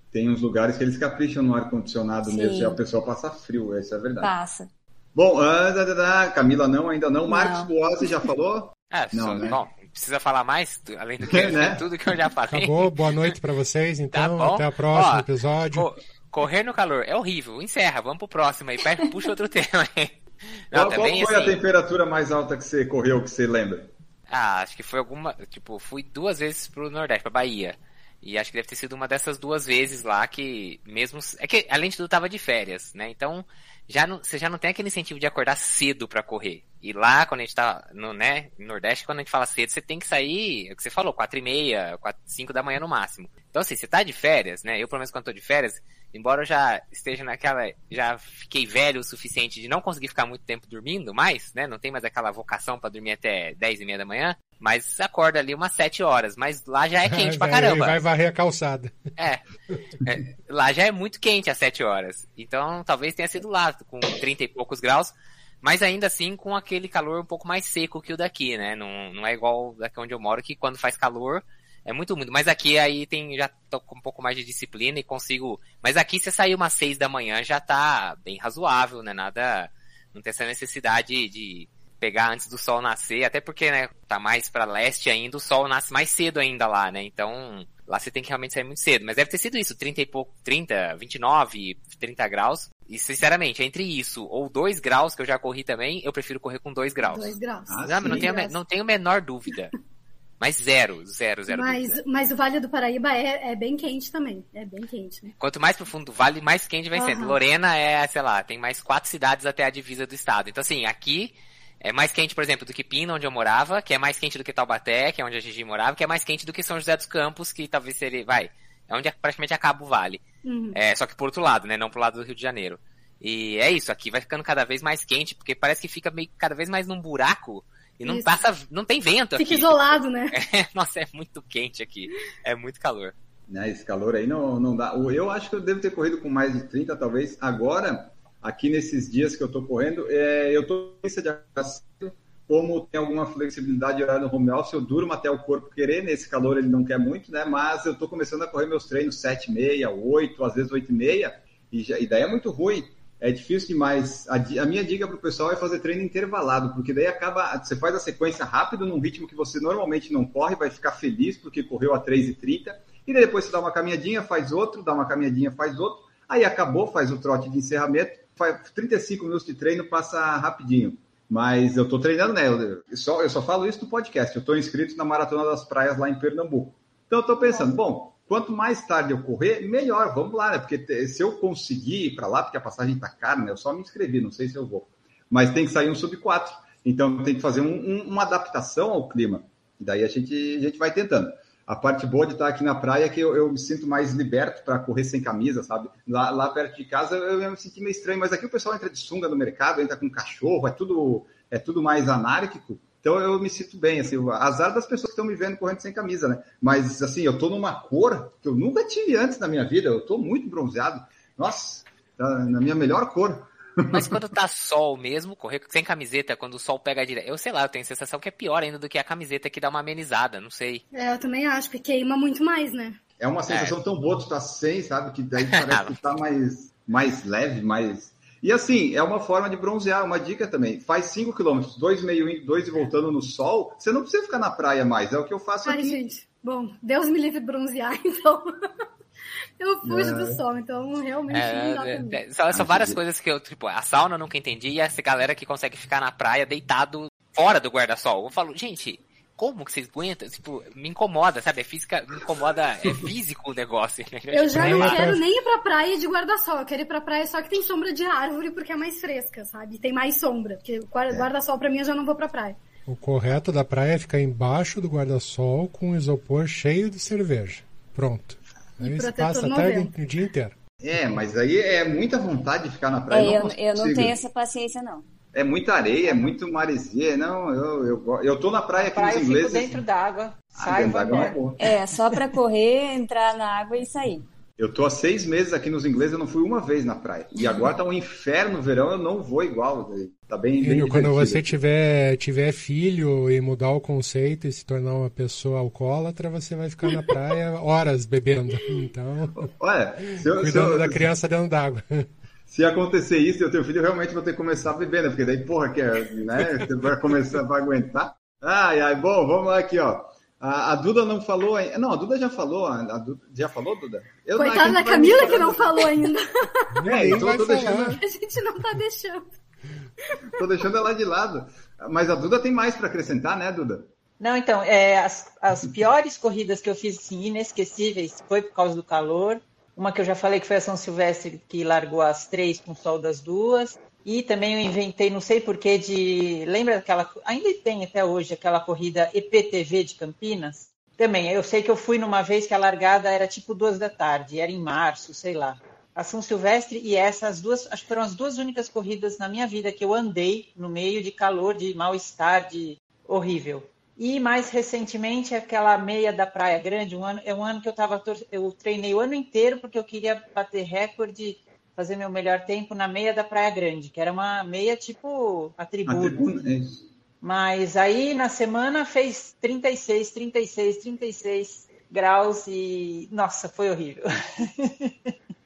Tem uns lugares que eles capricham no ar-condicionado Sim. mesmo, e a pessoa passa frio, isso é verdade. Passa. Bom, ah, da, da, da, Camila não, ainda não. Não. Marcos Boazzi já falou? Ah, Não, só- né? bom, precisa falar mais, além do que Né? tudo que eu já falei. Acabou, boa noite para vocês, então, Tá até o próximo Ó, episódio. Co- correr no calor é horrível. Encerra, vamos pro próximo aí. Pega- Puxa outro tema aí. Não, qual, qual também foi a assim. temperatura mais alta que você correu, que você lembra? Ah, acho que foi alguma. Tipo, fui duas vezes pro Nordeste, pra Bahia. E acho que deve ter sido uma dessas duas vezes lá que, mesmo. É que, além de tudo, tava de férias, né? Então, já não, você já não tem aquele incentivo de acordar cedo pra correr. E lá, quando a gente tá no, né, no Nordeste, quando a gente fala cedo, você tem que sair, é o que você falou, quatro e meia, quatro, cinco da manhã no máximo. Então, assim, você tá de férias, né? Eu, pelo menos, quando tô de férias, embora eu já esteja naquela. Já fiquei velho o suficiente de não conseguir ficar muito tempo dormindo mais, né? Não tem mais aquela vocação pra dormir até dez e meia da manhã. Mas acorda ali umas sete horas. Mas lá já é quente pra Vai- caramba. Vai varrer a calçada. É. É, Lá já é muito quente às 7 horas. Então talvez tenha sido lá, com 30 e poucos graus. Mas ainda assim com aquele calor um pouco mais seco que o daqui, né? Não, não é igual daqui onde eu moro, que quando faz calor é muito úmido. Mas aqui aí tem, já tô com um pouco mais de disciplina e consigo. Mas aqui se sair umas 6 da manhã já tá bem razoável, né? Nada. Não tem essa necessidade de pegar antes do sol nascer, até porque, né, tá mais pra leste ainda, o sol nasce mais cedo ainda lá, né? Então, lá você tem que realmente sair muito cedo. Mas deve ter sido isso, 30 e pouco, 30, 29, 30 graus. E sinceramente, entre isso ou 2 graus, que eu já corri também, eu prefiro correr com 2 graus. Dois graus. Ah, não, tenho, não tenho a menor dúvida. Mas zero, zero, zero Mas, dúvida. mas o Vale do Paraíba é, é bem quente também. É bem quente, né? Quanto mais profundo o vale, mais quente vai sendo. Aham. Lorena é, sei lá, tem mais quatro cidades até a divisa do estado. Então, assim, aqui é mais quente, por exemplo, do que Pina, onde eu morava, que é mais quente do que Taubaté, que é onde a Gigi morava, que é mais quente do que São José dos Campos, que talvez seria, vai, é onde praticamente acaba o vale. Uhum. É, só que por outro lado, né, não pro lado do Rio de Janeiro. E é isso, aqui vai ficando cada vez mais quente, porque parece que fica meio cada vez mais num buraco e não Isso. passa, não tem vento Fica aqui. isolado, né? Nossa, é muito quente aqui. É muito calor. Né, esse calor aí não, não dá. Eu acho que eu devo ter corrido com mais de 30, talvez. Agora, aqui nesses dias que eu tô correndo, é, eu de acesso, como tem alguma flexibilidade de horário no home office, eu durmo até o corpo querer, nesse calor ele não quer muito, né? Mas eu tô começando a correr meus treinos 7 e meia, 8, às vezes 8 e meia, e, já, e daí é muito ruim. É difícil demais. A, a minha dica pro pessoal é fazer treino intervalado, porque daí acaba. Você faz a sequência rápido, num ritmo que você normalmente não corre, vai ficar feliz porque correu a 3,30. E daí depois você dá uma caminhadinha, faz outro, dá uma caminhadinha, faz outro. Aí acabou, faz o trote de encerramento, faz 35 minutos de treino, passa rapidinho. Mas eu tô treinando, né? Eu só, eu só falo isso no podcast. Eu tô inscrito na Maratona das Praias lá em Pernambuco. Então eu tô pensando, bom, quanto mais tarde eu correr, melhor. Vamos lá, né? Porque se eu conseguir ir para lá, porque a passagem tá cara, né? Eu só me inscrevi, não sei se eu vou. Mas tem que sair um sub 4. Então tem que fazer um- um- uma adaptação ao clima. E daí a gente, a gente vai tentando. A parte boa de estar aqui na praia é que eu, eu me sinto mais liberto para correr sem camisa, sabe? Lá, lá perto de casa eu, eu me senti meio estranho, mas aqui o pessoal entra de sunga no mercado, entra com cachorro, é tudo, é tudo mais anárquico. Então eu me sinto bem, assim, azar das pessoas que estão me vendo correndo sem camisa, né? Mas assim, eu tô numa cor que eu nunca tive antes na minha vida, eu tô muito bronzeado. Nossa, tá na minha melhor cor. Mas quando tá sol mesmo, correr sem camiseta, quando o sol pega direto. Eu sei lá, eu tenho a sensação que é pior ainda do que a camiseta que dá uma amenizada, não sei. É, eu também acho que queima muito mais, né? É uma sensação tão boa tu tá sem, sabe? Que daí parece que tá mais, mais leve, mais. E assim, é uma forma de bronzear, uma dica também. Faz 5 km, dois meio indo, dois e voltando no sol, você não precisa ficar na praia mais, é o que eu faço Ai, aqui. gente. Bom, Deus me livre de bronzear, então. Eu fujo É. do sol, então realmente não dá É, pra mim. é, são, são várias coisas que eu, tipo, a sauna eu nunca entendi e essa galera que consegue ficar na praia deitado fora do guarda-sol. Eu falo, gente, como que vocês aguentam? Tipo, me incomoda, sabe? É física, me incomoda, é físico o negócio. Eu já não quero nem ir pra praia de guarda-sol. Eu quero ir pra praia só que tem sombra de árvore, porque é mais fresca, sabe? Tem mais sombra. Porque guarda- guarda-sol pra mim eu já não vou pra praia. O correto da praia é ficar embaixo do guarda-sol com um isopor cheio de cerveja. Pronto. E Aí você passa a 90. tarde o dia inteiro. É, mas aí é muita vontade de ficar na praia. É, eu, consigo. eu não tenho essa paciência, não. É muita areia, é muito maresia. Não, eu, eu, eu tô na praia aqui praia eu nos fico ingleses. dentro d'água. Ah, Saio, dentro d'água é uma embora. boa. É, só pra correr, entrar na água e sair. Eu tô há seis meses aqui nos ingleses, eu não fui uma vez na praia. E agora tá um inferno no verão, eu não vou igual. Tá bem, bem Enio, quando você tiver, tiver filho e mudar o conceito e se tornar uma pessoa alcoólatra, você vai ficar na praia horas bebendo. Então, Olha, se, eu- se, cuidando eu- da criança dentro d'água. se acontecer isso e eu ter filho, eu realmente vou ter que começar a beber, né? Porque daí, porra, que é, né? Você vai começar, vai aguentar. Ai, ai, bom, vamos lá aqui, ó. A, a Duda não falou ainda. Não, a Duda já falou. A, Duda, já falou, Duda? Eu, Coitada da Camila que não falou ainda. É, então eu tô deixando, falar. A gente não tá deixando. tô deixando ela de lado. Mas a Duda tem mais para acrescentar, né, Duda? Não, então, é, as, as piores corridas que eu fiz, assim, inesquecíveis, foi por causa do calor. Uma que eu já falei que foi a São Silvestre, que largou às três com o sol das duas. E também eu inventei, não sei porquê, de. Lembra daquela. Ainda tem até hoje aquela corrida EPTV de Campinas? Também, eu sei que eu fui numa vez que a largada era tipo duas da tarde, era em março, sei lá. A São Silvestre e essa, as duas, acho que foram as duas únicas corridas na minha vida que eu andei no meio de calor, de mal-estar, de horrível. E mais recentemente aquela meia da Praia Grande, um ano, é um ano que eu tava eu treinei o ano inteiro porque eu queria bater recorde, fazer meu melhor tempo na meia da Praia Grande, que era uma meia tipo atributo. é. Mas aí na semana fez 36, 36, 36 graus e nossa, foi horrível.